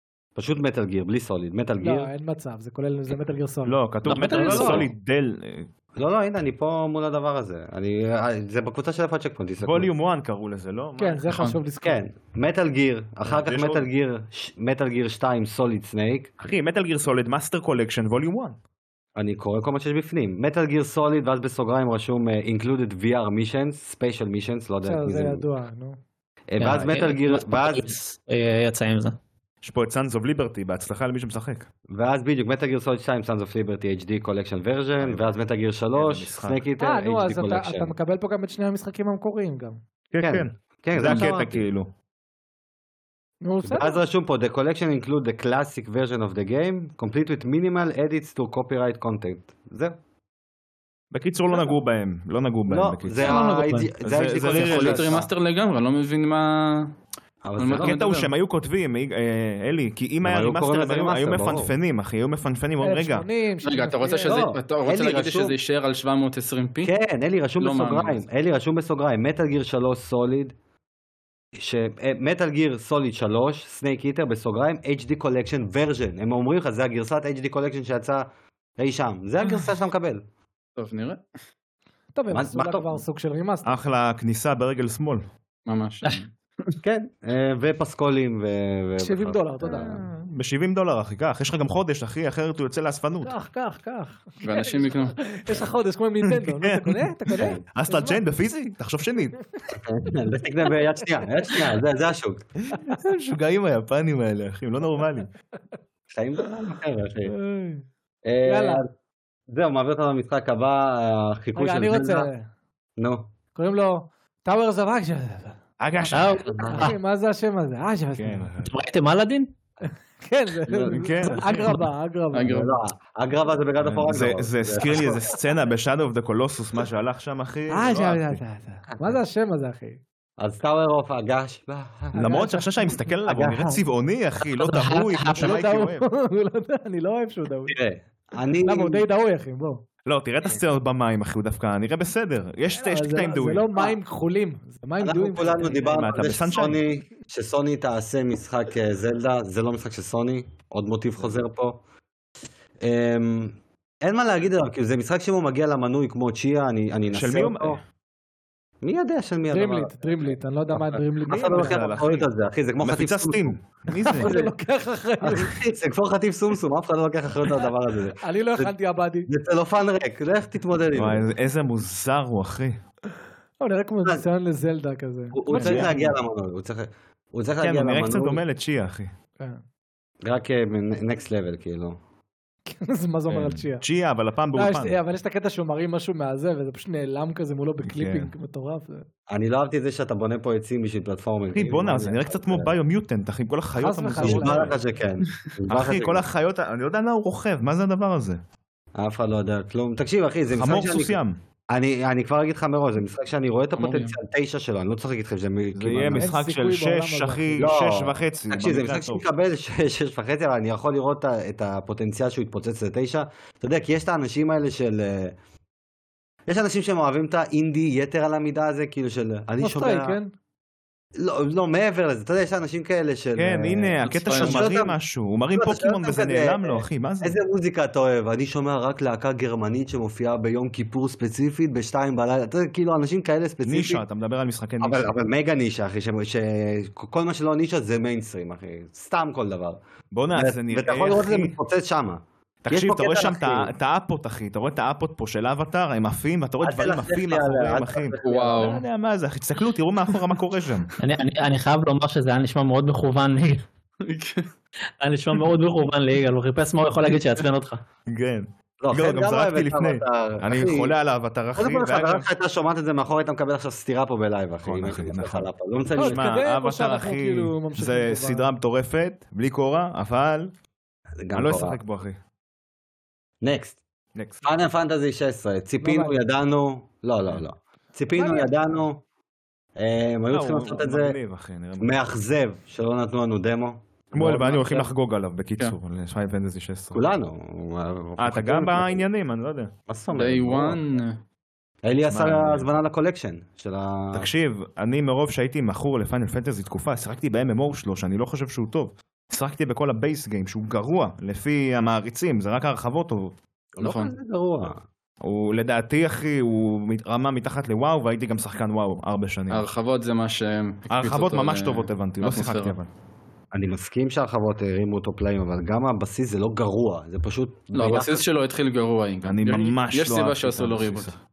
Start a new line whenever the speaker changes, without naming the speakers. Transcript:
פשוט מטאל גיר, בלי סוליד, מטאל גיר.
לא, אין מצב, זה כולל, זה מטל גר סוליד.
לא, כתוב
לא, מטאל
מטאל
גיר סוליד.
סוליד דל, אה,
לא, לא, הנה, אני פה מול הדבר הזה. אני, אה, זה בקבוצה של איפה צ'קפונט, תסתכלו.
ווליום 1 קראו לזה, לא? מה?
כן, זה
נכון.
חשוב לזכור.
כן, מטאל גיר, אחר כך
אה, יש
מטאל
עוד?
גיר, מטאל גיר 2 סוליד סנייק,
אחי, מטאל גיר סוליד, מאסטר קולקשן, ווליום 1.
אני קורא כל מה שיש בפנים. מטאל גיר סוליד, ואז בסוגריים רשום אה, included VR missions, special missions, לא יודע
בסדר,
מי
זה
זה.
ידוע, נו.
אה, ואז מטאל גיר, ואז
אה, יצא עם זה.
יש פה את Sons of Liberty, בהצלחה למי שמשחק.
ואז בדיוק, מטה גיר סולד 2, Sons of Liberty HD Collection
כן,
version, ואז מטה גיר 3,
המשחק.
סנק איטר,
אה, נו,
HD
אז אתה- אתה
Collection.
מקבל פה גם את שני המשחקים המקוריים גם.
כן,
כן.
כן,
כן,
זה
זה
מה
הקטע
שאמרתי.
כאילו.
נו, בסדר.
אז רשום פה, The collection include the classic version of the game, complete with minimal edits to copyright content. זהו.
בקיצור, לא נגעו בהם, לא נגעו בהם.
כן. לא,
בקיצור.
זה
לא
ה-
נוגע
זה
בהם. זה-
ה-HD
זה
collection
יכול להיות
שעשה.
רימאסטר לגמרי, אני לא מבין מה...
אבל
אבל
זה
מה-
לא-
כן,
הקטע הוא
מדבר.
שהם היו כותבים, אה, אלי, כי אם
הם
היה
היו קוראים
רימאסטר, הם
לזה
היו- היו
remaster, ברור.
מפנפנים, אחי, היו מפנפנים,
אה,
אומרים, רגע,
1080,
רגע, אתה רוצה שזה...
לא,
אתה
אין
רוצה
לי
להגיד לי
רשום.
שזה יישאר על 720p?
כן, אלי רשום
לא מאמין
בסוגריים,
לזה.
אלי רשום בסוגריים, מטאל גיר 3 סוליד, מטאל גיר סוליד 3, סנייק איטר בסוגריים, HD Collection version, הם אומרים לך, זה הגרסת HD Collection שיצאה אי שם, זה הגרסה שאתה מקבל.
טוב, נראה.
לא, טוב, הם
מה-
עשו
מה
לה
טוב.
כבר סוג של רימאסטר.
אחלה כניסה ברגל שמאל.
ממש.
כן, אה, ופסקולים ו...
אה,
ו-
70 דולר, תודה.
ב-70 דולר, אחי, קח, יש לך גם חודש, אחי, אחרת הוא יוצא
לא,
לאספנות.
קח, קח, קח.
ואנשים יקנו.
יש לך חודש כמו עם נינטנדו,
כן.
נו, אתה קונה? אתה
כן.
קונה?
אסטרה ג'יין בפיזי? תחשוב שנית.
זה תקנה ביד שנייה, יד שנייה, זה- זה השוק.
איזה משוגעים היפנים האלה, אחי, הם לא נורמליים.
חיים בעולם אחר, אחי. אה,
יאללה.
זהו, מעביר אותנו למשחק הבא, אה, החיקוי
רגע,
של
אני רוצה...
זלדה. נו.
קוראים לו טאוורס אב אקשן.
אגש.
אחי, מה זה השם הזה? אה, שם-
כן,
אתם ראיתם אלאדין?
כן, זה...
כן.
אגרבה,
אגרבה.
אגרבה.
אה,
לא, הגרבה זה בגד הפורנגו.
זה- זה הזכיר לי איזה סצנה בשאדו אוף דה קולוסוס, מה שהלך שם, אחי.
אה,
לא
שם,
אהבתי.
שם, שם, שם. מה זה השם הזה, אחי?
אז טאוור אוף הגש.
למרות שעכשיו שאני מסתכל עליו, הוא נראה צבעוני, אחי, לא דהוי, כמו
הוא לא
שמייקי
דאוי,
אוהב.
הוא לא יודע, אני לא אוהב שהוא דאוי.
תראה, אני...
למה, הוא די דאוי, אחי, בוא.
לא, תראה את הסצנות במים, אחי, הוא דווקא נראה בסדר. יש יש
אבל זה
קטעים
לא-
דהוי.
זה לא מים כחולים, זה מים דהויים.
אנחנו כולנו דיברנו
מה,
על
אתה
זה
בסנשיין?
שסוני, שסוני תעשה משחק אה, זלדה, זה לא משחק של סוני, עוד מוטיב חוזר פה. אמ, אין מה להגיד עליו, כאילו זה משחק שאם הוא מגיע למנוי כמו צ'יה, אני אני
של
אנסה
לא-
מי הוא-
אותו.
אה,
מי יודע של מי הדבר
דרימליט, דרימליט, אני לא יודע מה דרימליט.
אף אחד לא לוקח
בכלל,
אחריות על זה, אחי, זה כמו חטיף
מפיצה סטים.
סומסום.
מי זה?
זה לא- לוקח אחריות.
אחי, זה כמו חטיף סומסום, אף אחד לא לוקח אחריות על הדבר הזה.
אני לא הכנתי עבדי.
זה צלופן ריק, לך תתמודד עם
וואי,
זה.
איזה מוזר הוא, אחי.
הוא נראה
אה,
כמו ניסיון לזלדה כזה.
הוא הוא צריך להגיע למנוי, הוא צריך- הוא צריך
כן,
להגיע
הוא נראה קצת
למנוי,
דומה לצ'יה, אחי.
כן.
רק אה, נקסט לבל, כאילו.
אז מה זה אומר על צ'יה?
כן. צ'יה, אבל הפעם
לא,
באולפן.
יש- אבל יש את הקטע שהוא מרים משהו מהזה וזה פשוט נעלם כזה מולו
כן.
בקליפינג מטורף. זה-
אני לא אהבתי את זה שאתה בונה פה עצים בשביל כאילו, פלטפורמר.
אחי, בואנה, זה נראה קצת כמו ביומיוטנט, אחי, עם כל החיות
חס וחלילה.
המוזרות.
נשבע
האלה.
לך שכן. נשבע לך
אחי,
שכן.
כל החיות, אני לא יודע על מה הוא רוכב, מה זה הדבר הזה?
אף אחד לא יודע כלום. תקשיב, אחי, זה משחק
חמור
שאני-
סוס ים.
אני- אני כבר אגיד לך מראש, זה משחק שאני רואה את
חמור
הפוטנציאל תשע שלו, אני לא צוחק איתכם. זה מ-
זה
כמעט-
יהיה
אין-
משחק של
סיכוי בעולם
שש,
הזה.
אחי,
לא.
שש וחצי.
תקשיב, זה
במקרה
משחק
הטוב.
שמקבל ש- שש וחצי, אבל אני יכול לראות ה- את הפוטנציאל שהוא יתפוצץ לתשע. אתה יודע, כי יש את האנשים האלה של... אה, יש אנשים שהם אוהבים את האינדי יתר על המידה הזה, כאילו של... אני
כמו סטריי,
שומע...
כן?
לא, לא, מעבר לזה, אתה יודע, יש אנשים כאלה של...
כן,
אה,
הנה, הקטע
אתה
שהוא
שואל
מרים
אותם-
משהו, הוא מרים
לא, אתה שואל
פוקימון
אותם
וזה
כזה,
נעלם לו, אחי, מה זה?
איזה מוזיקה אתה אוהב? אני שומע רק להקה גרמנית שמופיעה ביום כיפור ספציפית בשתיים בלילה. אתה יודע, כאילו אנשים כאלה ספציפית.
נישה, אתה מדבר על משחקי
אבל,
נישה.
אבל מגה נישה, אחי, ש... ש... כל מה שלא נישה זה מיינסטרים, אחי. סתם כל דבר.
בואנה,
ו-
זה נראה,
ואתה יכול לראות את זה
אחי.
מתפוצץ שמה.
תקשיב,
פה
אתה רואה
קטע
שם את ה-
אחי.
את האפות, אחי, אתה רואה את האפות פה של אבטאר, הם עפים, ואתה רואה
אל
דברים
תלכלך
עפים
לי עליה,
מאחוריהם,
אל
אחי.
תלכלך לי
וואו.
לא יודע מה זה, אחי, תסתכלו, תראו מאחורה מה קורה שם.
אני- אני- אני חייב לומר שזה היה נשמע מאוד מכוון ליגאל. היה נשמע מאוד מכוון ליגאל, הוא חיפש מה הוא יכול להגיד שיעצבן אותך.
כן.
לא,
לא,
חן
גם
אוהב
זרקתי
את
לפני.
אבטאר,
אני
אחי.
חולה על האבטאר, אחי.
קודם כל,
והיה
חברה
גם-
שלך הייתה שומעת את זה מאחורי, הייתה מקבל עכשיו סטירה פה בלייב, אחי.
נכון,
אם
אחי,
הייתי
נכון.
חלפה. לא מצליח
לא,
לשמוע.
תתקדם, או
שמע, אבטאר,
שאנחנו
אחי,
כאילו ממשיכים
זה
בבעיה?
סדרה מטורפת, בלי קורה, אבל
זה גם
אני לא
קורה.
אשחק בו, אחי.
נקסט.
נקסט.
פאנל פנטזי 16, ציפינו,
לא
ידענו, לא, לא, לא. ציפינו,
לא, לא.
ידענו, אה, הם היו
לא,
צריכים
הוא-
לעשות
הוא
את זה
מגניב, אחי, נראה מגניב.
מאכזב, שלא נתנו לנו דמו.
כמו כן. אלה,
מאוד
ואני הולכים
מאכזב.
לחגוג עליו, בקיצור, לשפיין פנטזי 16.
כולנו.
אה, אתה גם בעניינים, אני לא יודע.
מה זאת אומרת?
day one.
אלי עשה
מה, אני-
הזמנה לקולקשן של ה...
אה. תקשיב, אני מרוב שהייתי מכור לפיינל פנטזי תקופה, שיחקתי ב-MMO שלו, שאני לא חושב שהוא טוב. שיחקתי בכל הבייס גיים, שהוא גרוע, לפי המעריצים, זה רק הרחבות טובות.
נכון.
לא כזה גרוע.
הוא לדעתי, אחי, הוא מת- רמה מתחת לוואו, והייתי גם שחקן וואו ארבע שנים.
ההרחבות זה מה שהם... הקפיצו
הרחבות
אותו
ממש
ל-
טובות הבנתי, לא
לאטמוספירה.
שיחקתי אבל.
אני מסכים שהרחבות הרימו אותו פלאים, אבל גם הבסיס זה לא גרוע, זה פשוט...
לא, הבסיס שלו התחיל גרוע. עם-
אני
יש-
ממש לא
יש סיבה
אהבתי את
שעשו לו
הבסיס
ריבוט.
הזה.